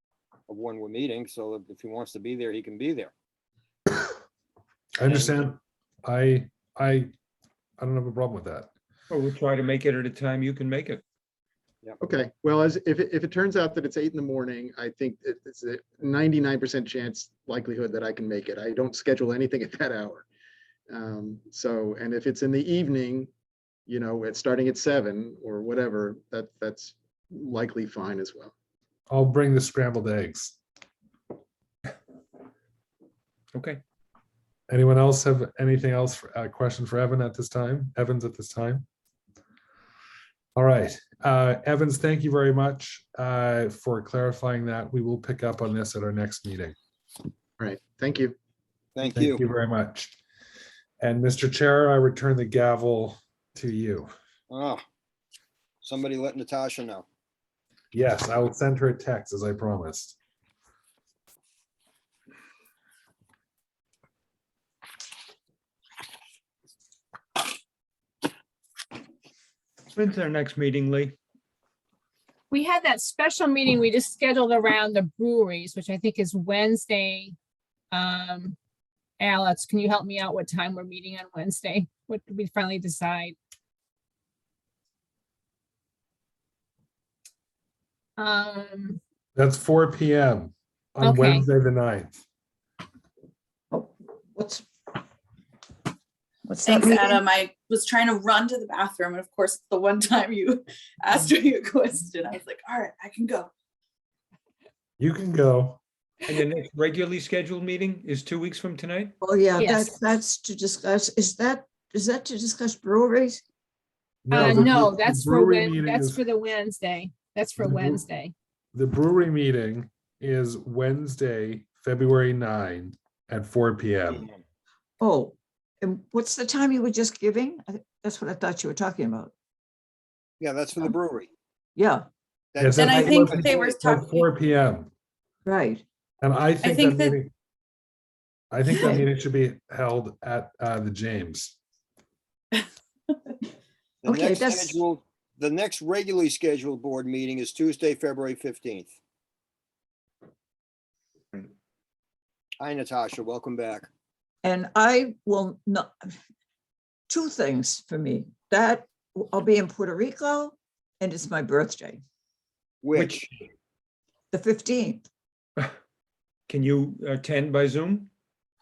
of when we're meeting, so if- if he wants to be there, he can be there. I understand. I, I, I don't have a problem with that. Well, we'll try to make it at a time you can make it. Okay, well, as, if, it- if it turns out that it's eight in the morning, I think it- it's a ninety-nine percent chance likelihood that I can make it. I don't schedule anything at that hour. Um, so, and if it's in the evening, you know, it's starting at seven or whatever, that, that's likely fine as well. I'll bring the scrambled eggs. Okay. Anyone else have anything else, for- a question for Evan at this time? Evans at this time? All right, uh, Evans, thank you very much uh, for clarifying that. We will pick up on this at our next meeting. All right, thank you. Thank Thank you you. very much. And Mr. Chair, I return the gavel to you. Ah, Somebody let Natasha know. Yes, I will send her a text as I promised. When's our next meeting, Lee? we had that special meeting we just scheduled around the breweries, which I think is Wednesday. Um, Alex, can you help me out what time we're meeting on Wednesday? What did we finally decide? Um, That's four PM on Okay. Wednesday, the 9th. What's? What's that Thanks, meeting? Adam. I was trying to run to the bathroom, and of course, the one time you asked me a question, I was like, "All right, I can go." You can go. And the next regularly scheduled meeting is two weeks from tonight? Oh, yeah, Yes. that's, that's to discuss, is that, is that to discuss breweries? uh, the no, bre- the that's for, brewery Wed- meeting that's is- for the Wednesday. That's for The brew- Wednesday. The brewery meeting is Wednesday, February 9 at four PM. Oh, and what's the time you were just giving? I thi- That's what I thought you were talking about. Yeah, that's for the brewery. Yeah, Yes, That's- at And I four- think they were At talking. four PM. right. And I think think that that- meeting, I think that Yeah. meeting should be held at uh, the James. The Okay, next that's- scheduled- The next regularly scheduled board meeting is Tuesday, February fifteenth. Hi, Natasha. Welcome back. And I will not, two things for me, that I'll be in Puerto Rico and it's my birthday, Which, the fifteenth. Can you attend by Zoom?